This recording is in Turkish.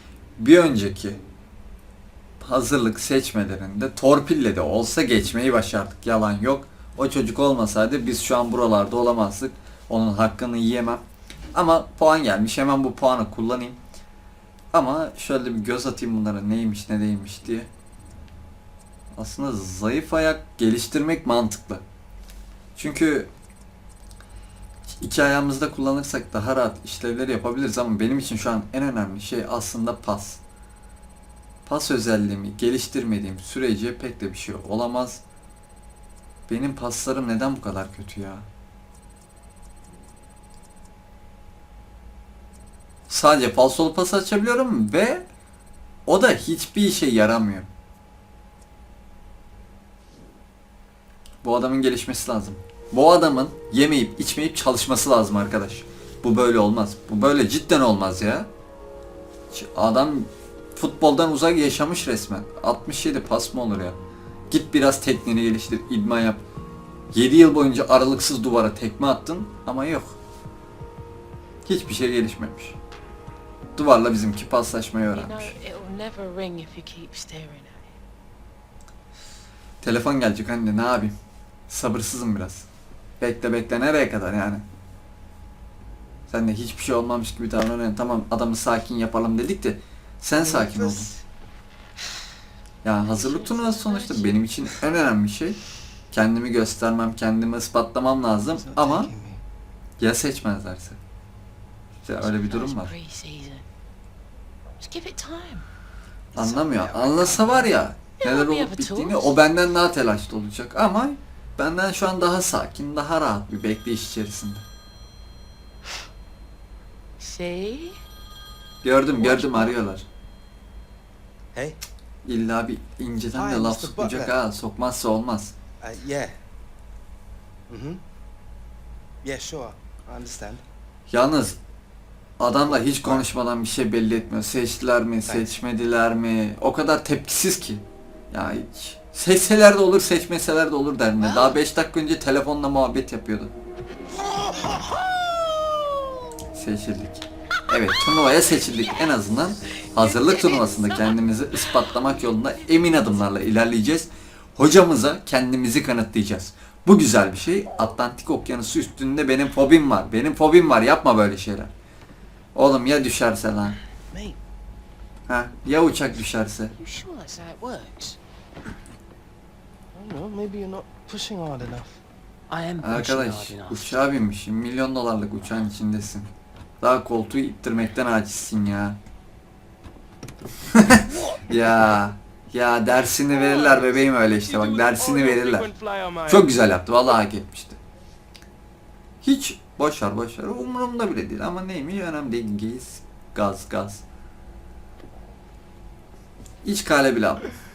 bir önceki hazırlık seçmelerinde torpille de olsa geçmeyi başardık. Yalan yok. O çocuk olmasaydı biz şu an buralarda olamazdık. Onun hakkını yiyemem. Ama puan gelmiş. Hemen bu puanı kullanayım. Ama şöyle bir göz atayım bunlara neymiş ne değilmiş diye. Aslında zayıf ayak geliştirmek mantıklı. Çünkü iki ayağımızda kullanırsak daha rahat işlevleri yapabiliriz ama benim için şu an en önemli şey aslında pas. Pas özelliğimi geliştirmediğim sürece pek de bir şey olamaz. Benim paslarım neden bu kadar kötü ya? Sadece falsolu pas açabiliyorum ve o da hiçbir işe yaramıyor. Bu adamın gelişmesi lazım. Bu adamın yemeyip içmeyip çalışması lazım arkadaş. Bu böyle olmaz. Bu böyle cidden olmaz ya. Adam futboldan uzak yaşamış resmen. 67 pas mı olur ya? Git biraz tekniğini geliştir, idman yap. 7 yıl boyunca aralıksız duvara tekme attın ama yok. Hiçbir şey gelişmemiş. Duvarla bizimki paslaşmayı öğrenmiş. Telefon gelecek anne ne yapayım? Sabırsızım biraz. Bekle bekle nereye kadar yani? Sen de hiçbir şey olmamış gibi davranıyorsun. Tamam adamı sakin yapalım dedik de sen sakin oldun. Yani hazırlık turnuvası sonuçta benim için en önemli şey. Kendimi göstermem, kendimi ispatlamam lazım ama ya seçmezlerse? İşte öyle bir durum var. Anlamıyor. Anlasa var ya neler olup bittiğini o benden daha telaşlı olacak ama benden şu an daha sakin, daha rahat bir bekleyiş içerisinde. See? Gördüm gördüm arıyorlar. Hey, İlla bir inceden de Hi, laf Mr. sokacak Butler. ha sokmazsa olmaz. uh, yeah. Mhm. Yeah, sure. I understand. Yalnız adamla hiç konuşmadan bir şey belli etmiyor. Seçtiler mi, seçmediler mi? O kadar tepkisiz ki. Ya hiç. Seçseler de olur, seçmeseler de olur derdinde. Daha 5 dakika önce telefonla muhabbet yapıyordu. Seçildik. Evet, turnuvaya seçildik. En azından hazırlık turnuvasında kendimizi ispatlamak yolunda emin adımlarla ilerleyeceğiz. Hocamıza kendimizi kanıtlayacağız. Bu güzel bir şey. Atlantik Okyanusu üstünde benim fobim var. Benim fobim var. Yapma böyle şeyler. Oğlum ya düşerse lan? Ha? Ya uçak düşerse? Don't know. Maybe you're not pushing hard enough. I am pushing Arkadaş hard enough. uçağa binmişim. Milyon dolarlık uçağın içindesin. Daha koltuğu ittirmekten acizsin ya. ya ya dersini verirler bebeğim öyle işte bak dersini verirler. Çok güzel yaptı vallahi hak etmişti. Hiç boş ver boş ver umurumda bile değil ama neymiş önemli değil gaz gaz gaz. İç kale bile aldım.